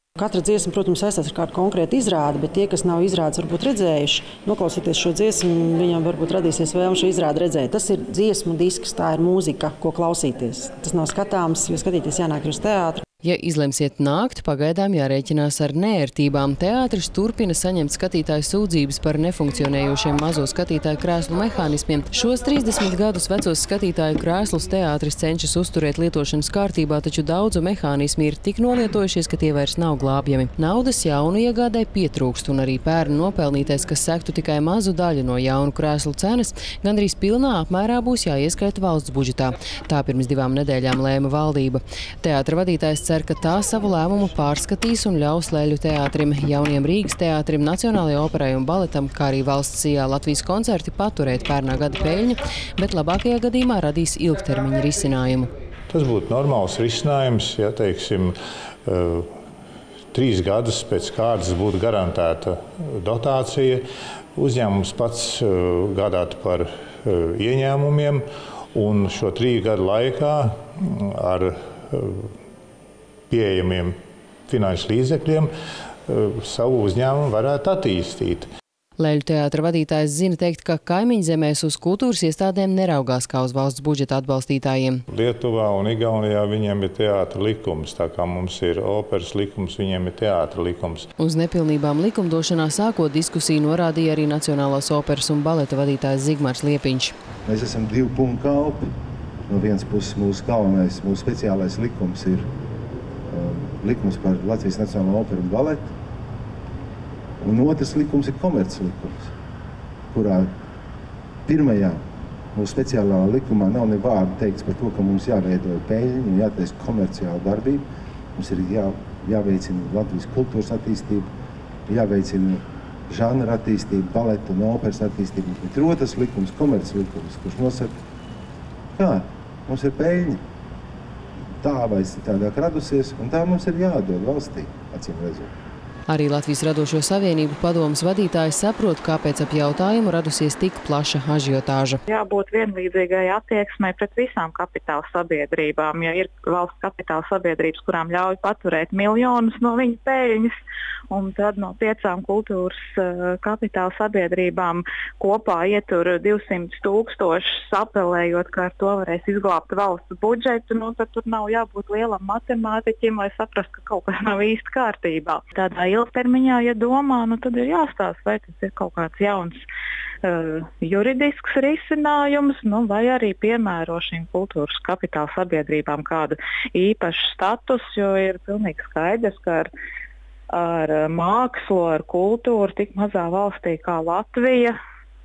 Katra dziesma, protams, saistās ar kādu konkrētu izrādi, bet tie, kas nav izrādes, varbūt redzējuši, noklausoties šo dziesmu, viņam varbūt radīsies vēlme šo izrādi redzēt. Tas ir dziesmu disks, tā ir mūzika, ko klausīties. Tas nav skatāms, jo skatīties jānāk uz teātru. Ja izlemsiet nākt, pagaidām jārēķinās ar nērtībām. Teātris turpina saņemt skatītāju sūdzības par nefunkcionējošiem mazo skatītāju krēslu mehānismiem. Šos 30 gadus vecos skatītāju krēslus teātris cenšas uzturēt lietošanas kārtībā, taču daudzu mehānismi ir tik nolietojušies, ka tie vairs nav glābjami. Naudas jaunu iegādē pietrūkst, un arī pērnu nopelnītais, kas sektu tikai mazu daļu no jaunu krēslu cenas, gandrīz pilnā apmērā būs jāieskaita valsts budžetā. Tā pirms divām nedēļām lēma valdība. Teātra vadītājs cer, ka tā savu lēmumu pārskatīs un ļaus Lēļu teātrim, jauniem Rīgas teātrim, Nacionālajai operai un baletam, kā arī valsts sijā Latvijas koncerti paturēt pērnā gada peļņu, bet labākajā gadījumā radīs ilgtermiņa risinājumu. Tas būtu normāls risinājums, ja teiksim, uh, trīs gadus pēc kārtas būtu garantēta dotācija. Uzņēmums pats uh, gādātu par uh, ieņēmumiem, un šo trīs gadu laikā ar pieejamiem finanšu līdzekļiem eh, savu uzņēmumu varētu attīstīt. Leļu teātra vadītājs zina teikt, ka kaimiņu zemēs uz kultūras iestādēm neraugās kā uz valsts budžeta atbalstītājiem. Lietuvā un Igaunijā viņiem ir teātra likums, tā kā mums ir operas likums, viņiem ir teātra likums. Uz nepilnībām likumdošanā sākot diskusiju norādīja arī Nacionālās operas un baleta vadītājs Zigmārs Liepiņš. Mēs esam divu punktu kalpi. No vienas puses mūsu galvenais, mūsu speciālais likums ir likums par Latvijas Nacionālo operu un baletu. Un otrs likums ir komerclikums, kurā pirmajā mūsu speciālā likumā nav ne vārdu teikts par to, ka mums jāveido peļņa un jātaisa komerciāla darbība. Mums ir jā, jāveicina Latvijas kultūras attīstība, jāveicina žanra attīstība, baleta un operas attīstība. Bet ir otrs likums, komerclikums, kurš nosaka, kā mums ir peļņa tā vai citādāk radusies, un tā mums ir jādod valstī, acīm redzot. Arī Latvijas radošo savienību padomas vadītājs saprot, kāpēc ap jautājumu radusies tik plaša ažiotāža. Jābūt vienlīdzīgai attieksmei pret visām kapitāla sabiedrībām. Ja ir valsts kapitāla sabiedrības, kurām ļauj paturēt miljonus no viņu peļņas, un tad no piecām kultūras uh, kapitāla sabiedrībām kopā ietur 200 tūkstošus, apelējot, ka ar to varēs izglābt valsts budžetu, nu, tad tur nav jābūt lielam matemātiķim, lai saprastu, ka kaut kas nav īsti kārtībā. Tādā ilgtermiņā, ja domā, nu, tad ir jāstāsta, vai tas ir kaut kāds jauns uh, juridisks risinājums, nu, vai arī piemēro šīm kultūras kapitāla sabiedrībām kādu īpašu statusu, jo ir pilnīgi skaidrs, ka ar ar eh, mākslu, ar kultūru tik mazā valstī kā Latvija.